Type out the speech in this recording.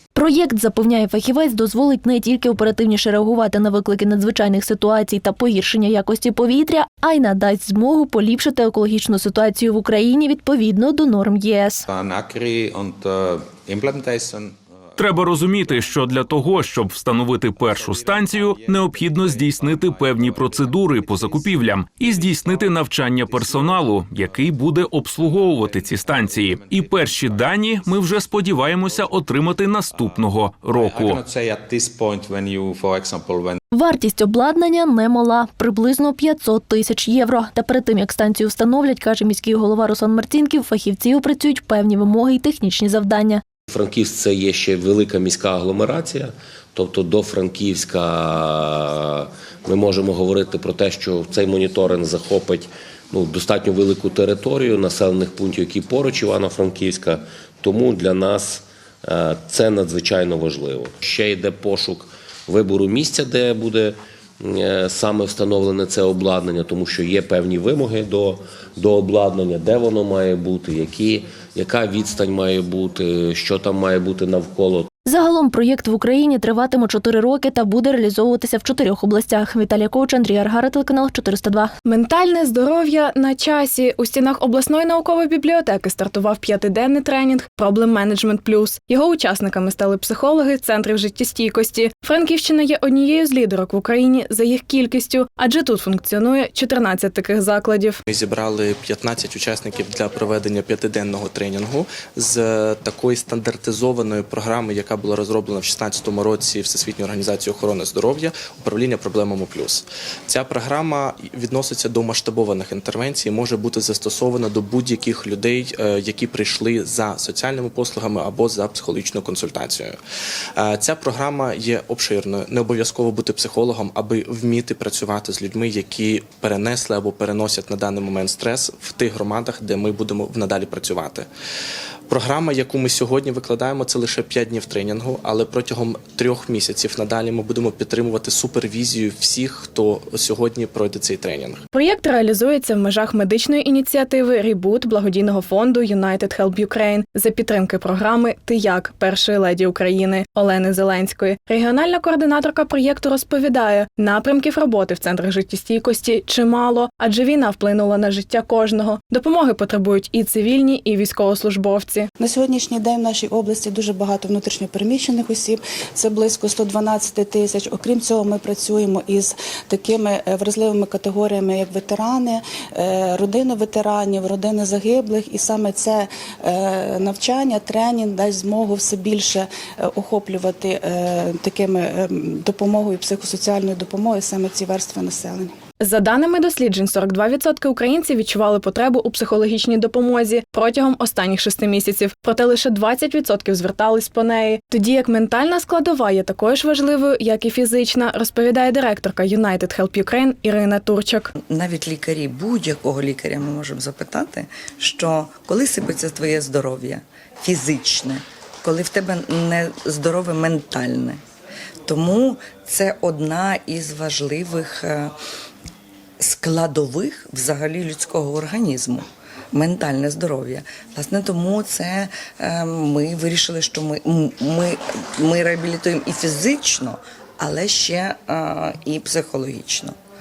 Проєкт запевняє фахівець, дозволить не тільки оперативніше реагувати на виклики надзвичайних ситуацій та погіршення якості повітря, а й надасть змогу поліпшити екологічну ситуацію в Україні відповідно до норм ЄС. Треба розуміти, що для того, щоб встановити першу станцію, необхідно здійснити певні процедури по закупівлям і здійснити навчання персоналу, який буде обслуговувати ці станції. І перші дані ми вже сподіваємося отримати наступного року. Вартість обладнання немала приблизно 500 тисяч євро. Та перед тим як станцію встановлять, каже міський голова Руслан Марцінків, фахівці опрацюють певні вимоги і технічні завдання. Франківськ це є ще велика міська агломерація. Тобто до Франківська ми можемо говорити про те, що цей моніторинг захопить ну, достатньо велику територію населених пунктів, які поруч Івано-Франківська. Тому для нас е, це надзвичайно важливо. Ще йде пошук вибору місця, де буде саме встановлене це обладнання, тому що є певні вимоги до, до обладнання, де воно має бути, які, яка відстань має бути, що там має бути навколо. Загалом проєкт в Україні триватиме 4 роки та буде реалізовуватися в чотирьох областях. Віталія Коуч, Андрій Аргара, телеканал 402. Ментальне здоров'я на часі у стінах обласної наукової бібліотеки стартував п'ятиденний тренінг Problem Management Plus. Його учасниками стали психологи центрів життєстійкості. Франківщина є однією з лідерок в Україні за їх кількістю, адже тут функціонує 14 таких закладів. Ми зібрали 15 учасників для проведення п'ятиденного тренінгу з такої стандартизованої програми, яка була розроблена в 2016 році Всесвітньою організацією охорони здоров'я управління проблемами плюс. Ця програма відноситься до масштабованих інтервенцій, може бути застосована до будь-яких людей, е, які прийшли за соціальними послугами або за психологічною консультацією. Е, Ця програма є обширною. Не обов'язково бути психологом, аби вміти працювати з людьми, які перенесли або переносять на даний момент стрес в тих громадах, де ми будемо надалі працювати. Програма, яку ми сьогодні викладаємо, це лише 5 днів тренінгу, але протягом трьох місяців надалі ми будемо підтримувати супервізію всіх, хто сьогодні пройде цей тренінг. Проєкт реалізується в межах медичної ініціативи Рібут благодійного фонду United Help Ukraine за підтримки програми Ти як першої леді України Олени Зеленської. Регіональна координаторка проєкту розповідає, напрямків роботи в центрах життєстійкості чимало, адже війна вплинула на життя кожного. Допомоги потребують і цивільні, і військовослужбовці. На сьогоднішній день в нашій області дуже багато внутрішньопереміщених осіб. Це близько 112 тисяч. Окрім цього, ми працюємо із такими е, вразливими категоріями, як ветерани, е, родини ветеранів, родини загиблих. І саме це е, навчання, тренінг дасть змогу все більше охоплювати такими е, допомогою, психосоціальною допомогою саме ці верстви населення. За даними досліджень, 42% українців відчували потребу у психологічній допомозі протягом останніх шести місяців. Проте лише 20% звертались по неї. Тоді як ментальна складова є такою ж важливою, як і фізична, розповідає директорка United Help Ukraine Ірина Турчак. навіть лікарі, будь-якого лікаря ми можемо запитати, що коли сипеться твоє здоров'я фізичне, коли в тебе не здорове ментальне. Тому це одна із важливих е, складових взагалі людського організму. Ментальне здоров'я. Власне, тому це е, ми вирішили, що ми, ми, ми реабілітуємо і фізично, але ще е, і психологічно.